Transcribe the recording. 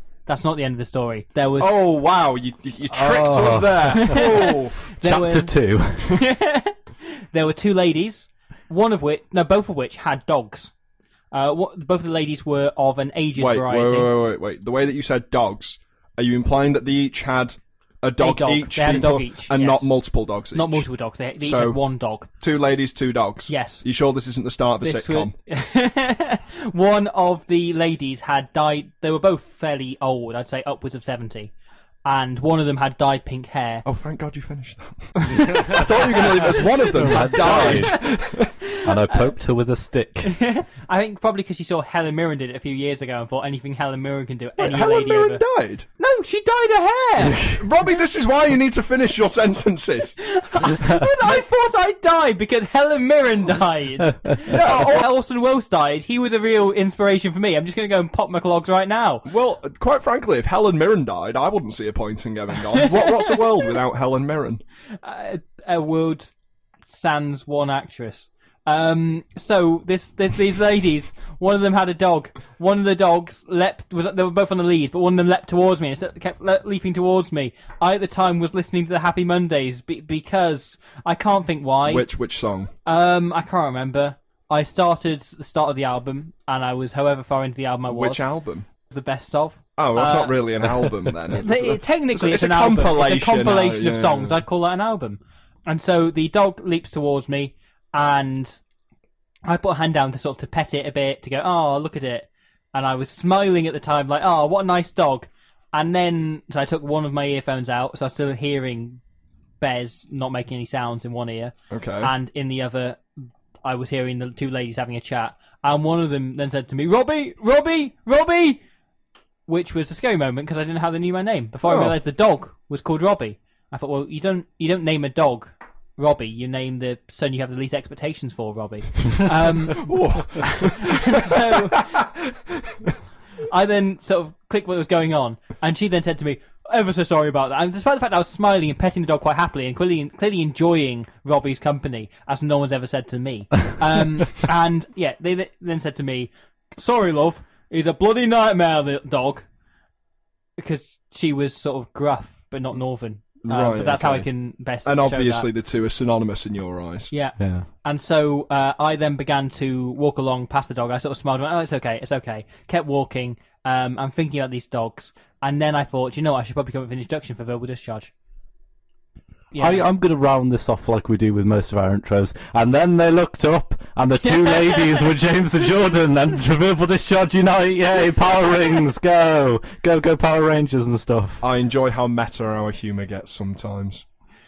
That's not the end of the story. There was Oh wow, you you, you tricked us Oh. there. Oh. there Chapter were, two. there were two ladies, one of which no, both of which had dogs. Uh, what, both of the ladies were of an aged wait, wait, variety. wait, wait, wait, wait. The way that you said dogs, are you implying that they each had a dog, dog. each, They had a being dog put- each, and yes. not multiple dogs? Not each? multiple dogs. They, they each So- had one dog. Two ladies, two dogs. Yes. You sure this isn't the start of a This sitcom? would- one of the ladies had died. They were both fairly old. I'd say upwards of seventy, and one of them had dyed pink hair. Oh, thank God you finished that. I thought you were going to leave us one of them had died. and I poked her with a stick. I think probably because she saw Helen Mirren did it a few years ago and thought anything Helen Mirren can do, any Helen lady Mirren ever. died. No, she dyed her hair. Robbie, this is why you need to finish your sentences. but I thought I died because Helen Mirren died. no, Orson Welles died. He was a real inspiration for me. I'm just going to go and pop my clogs right now. Well, quite frankly, if Helen Mirren died, I wouldn't see a point in going on. What, what's a world without Helen Mirren? uh, a world sans one actress. Um, so this, this, these ladies, one of them had a dog. One of the dogs leapt, was, they were both on the lead, but one of them leapt towards me and it kept le- leaping towards me. I at the time was listening to the Happy Mondays be- because I can't think why. Which which song? Um, I can't remember. I started the start of the album and I was however far into the album I was. Which album? the best of. Oh, that's Uh, not really an album then. It's They- a- technically, it's, a an album. It's a compilation, uh, compilation of yeah, songs. yeah. I'd call that an album. And so the dog leaps towards me, and I put a hand down to sort of to pet it a bit to go, oh, look at it. And I was smiling at the time, like, oh, what a nice dog. And then so I took one of my earphones out, so I was still hearing Bez not making any sounds in one ear, Okay. and in the other, I was hearing the two ladies having a chat. And one of them then said to me, Robbie, Robbie, Robbie! Which was a scary moment because I didn't know how they knew my name. Before I Oh. realised the dog was called Robbie. I thought, well, you don't you don't name a dog Robbie. You name the son you have the least expectations for, Robbie. um, so I then sort of clicked what was going on, and she then said to me, "Ever so sorry about that." And despite the fact I was smiling and petting the dog quite happily and clearly, clearly enjoying Robbie's company, as no one's ever said to me. Um, and yeah, they th- then said to me, "Sorry, love, he's a bloody nightmare, the dog," because she was sort of gruff but not northern. Um, Right, but that's how I okay. can best. and show obviously that. the two are synonymous in your eyes. yeah. Yeah. And so uh, I then began to walk along past the dog. I sort of smiled, and went, "Oh, it's okay, it's okay." Kept walking. Um, I'm thinking about these dogs, and then I thought, you know, what? I should probably come up with an introduction for verbal discharge. Yeah, I, I'm going to round this off like we do with most of our intros. And then they looked up, and the two ladies were James and Jordan, and the Verbal Discharge Unite. Yay, Power Rings, go! Go, go, Power Rangers and stuff. I enjoy how meta our humour gets sometimes.